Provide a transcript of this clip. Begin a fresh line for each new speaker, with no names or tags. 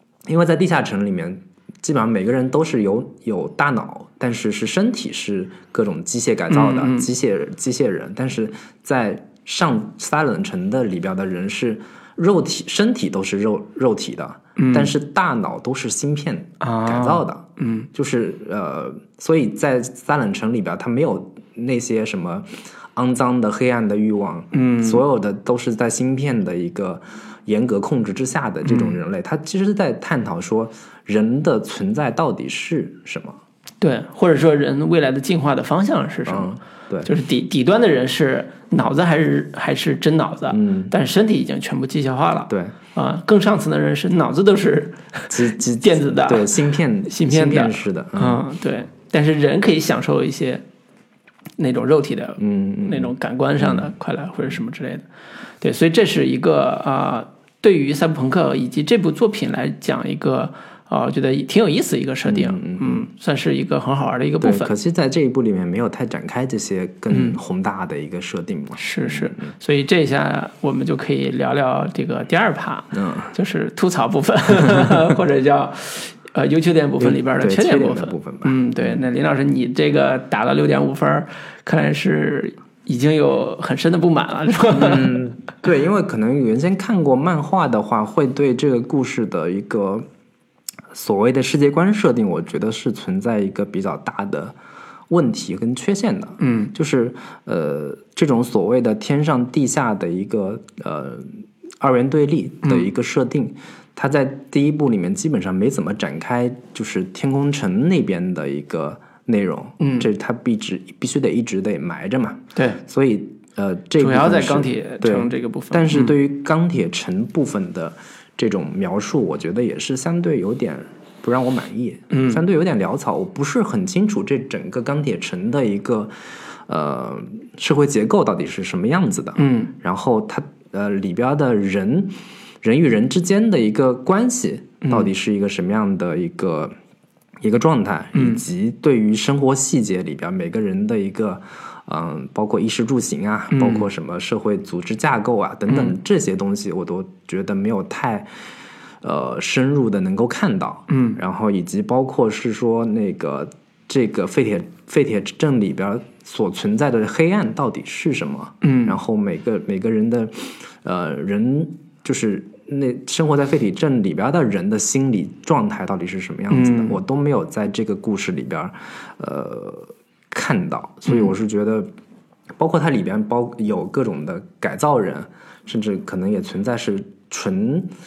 因为在地下城里面，基本上每个人都是有有大脑，但是是身体是各种机械改造的、机械机械人，但是在上撒冷城的里边的人是肉体身体都是肉肉体的，但是大脑都是芯片
啊
改造的，嗯，就是呃，所以在撒冷城里边，它没有那些什么肮脏的、黑暗的欲望，嗯，所有的都是在芯片的一个严格控制之下的这
嗯
种人类，它其实是在探讨说人的存在到底是什么，
对，或者说人未来的进化的方向是什么？
嗯，对，
就是底底端的人是脑子还是还是真脑子，
嗯，
但是身体已经全部机械化了
对，
啊、更上层的人是脑子都是
机机
电子的，
对芯片
芯片
片
的
式的，嗯
嗯，对，但是人可以享受一些那种肉体的
嗯嗯
那种感官上的快乐或者什么之类的。对，所以这是一个啊、呃对于赛博朋克以及这部作品来讲一个啊、我觉得挺有意思的一个设定，嗯算是一个很好玩的一个部
对，
分。嗯
可惜在这一部里面没有太展开这些更宏大的一个设定嘛。
是是，
嗯
所以这一下我们就可以聊聊这个第二趴，
嗯，
就是吐槽部分， 或者叫呃优缺点部分里边的
对
缺
点
部
的
分。
部分吧。
嗯，对，那林老师，你这个打了六点五分儿，看来是已经有很深的不满了，是吧？
嗯 对，因为可能原先看过漫画的话，会对这个故事的一个所谓的世界观设定，我觉得是存在一个比较大的问题跟缺陷的。嗯，就是呃，这种所谓的天上地下的一个呃二元对立
嗯
的一个设定。它在第一部里面基本上没怎么展开，就是天空城那边的一个内容，嗯，这它必直必须得一直得埋着嘛，
对，
所以呃，这
主要
部分
在
是
钢铁
对
城这个部分。
但是对于钢铁城部分的这种描述，我觉得也是相对有点不让我满意，嗯，相对有点潦草。我不是很清楚这整个钢铁城的一个呃社会结构到底是什么样子的，
嗯，
然后它呃里边的人人与人之间的一个关系到底是一个什么样的一个、一个状态，以及对于生活细节里边每个人的一个。嗯，包括衣食住行啊，包括什么社会组织架构啊、等等这些东西，我都觉得没有太呃深入的能够看到。嗯，然后以及包括是说那个这个废铁废铁镇里边所存在的黑暗到底是什么？嗯，然后每个每个人的呃人就是那生活在废铁镇里边的人的心理状态到底是什么样子的，我都没有在这个故事里边呃看到，所以我是觉得。包括它里边包有各种的改造人，甚至可能也存在是纯